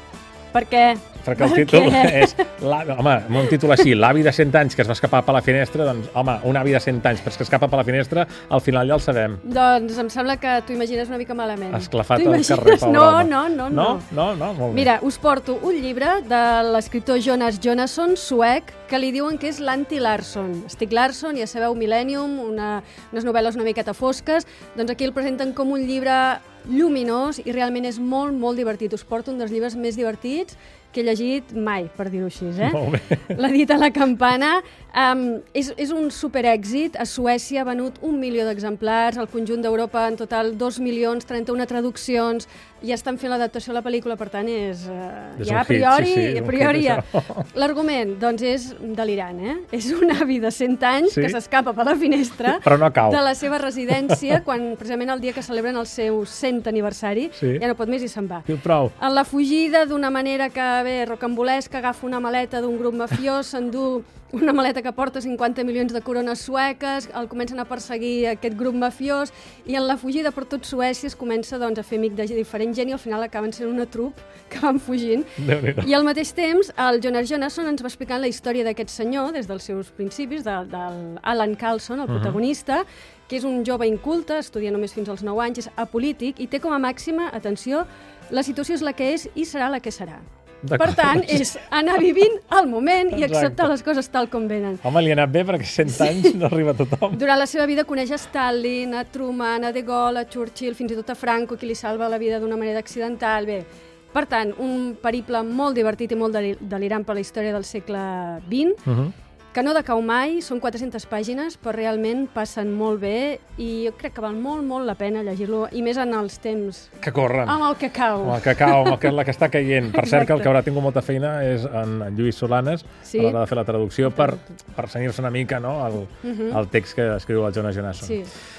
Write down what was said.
Per què? Perquè el Per títol què? és... l'avi- Home, amb un títol així, l'avi de 100 anys que es va escapar per la finestra, doncs, home, un avi de 100 anys però és que escapa per la finestra, al final ja el sabem. Doncs em sembla que t'ho imagines una mica malament. Esclafat T'ho al imagines? carrer, pobre No, home. no, no, no. No? No, no, molt bé. Mira, us porto un llibre de l'escriptor Jonas Jonasson, suec, que li diuen que és l'anti-Larson. Stig Larsson, ja sabeu, Millennium, una, unes novel·les una miqueta fosques, doncs aquí el presenten com un llibre lluminós i realment és molt, molt divertit. Us porto un dels llibres més divertits que he llegit mai, per dir-ho així, eh? Molt bé. La dita a la campana um, és, és un superèxit. A Suècia ha venut un milió d'exemplars, al conjunt d'Europa en total 2 milions, 31 traduccions, ja estan fent l'adaptació a la pel·lícula, per tant és... Uh, És ja un a priori, hit, sí, sí, és a un priori hit, ja. això. L'argument, doncs, és delirant, eh? És un avi de 100 anys Sí. que s'escapa per la finestra Però no cau. de la seva residència quan precisament el dia que celebren el seu 100 aniversari Sí. ja no pot més i se'n va. Diu prou. En la fugida, d'una manera que, bé, rocambolesca, agafa una maleta d'un grup mafiós, s'endú una maleta que porta 50 milions de corones sueques, el comencen a perseguir aquest grup mafiós, i en la fugida per tot Suècia es comença doncs, a fer amic de diferent gent i al final acaben sent una trup que van fugint. Déu-n'hi-do. I al mateix temps, el Jonas Jonasson ens va explicant la història d'aquest senyor des dels seus principis, de, del Alan Carlson, el Mhm. protagonista, que és un jove inculte, estudia només fins als 9 anys, és apolític i té com a màxima, atenció, la situació és la que és i serà la que serà. Per D'acord. tant, és anar vivint el moment i Exacte. acceptar les coses tal com venen. Home, li ha anat bé perquè 100 anys no arriba a tothom. Durant la seva vida coneix a Stalin, a Truman, a De Gaulle, a Churchill, fins i tot a Franco, qui li salva la vida d'una manera accidental. Bé, per tant, un periple molt divertit i molt deli- delirant per la història del segle XX, Uh -huh. que no decau mai, són 400 pàgines, però realment passen molt bé i jo crec que val molt, molt la pena llegir-lo, i més en els temps Que corren. amb el que cau. Amb el cacau, amb el que, la que està caient. Per cert, que el Exacte. que haurà tingut molta feina és en, en Lluís Solanes Sí. a l'hora de fer la traducció per, per senyir-se una mica no, el, el text que escriu el Jonas Jonasson. Mhm. Sí.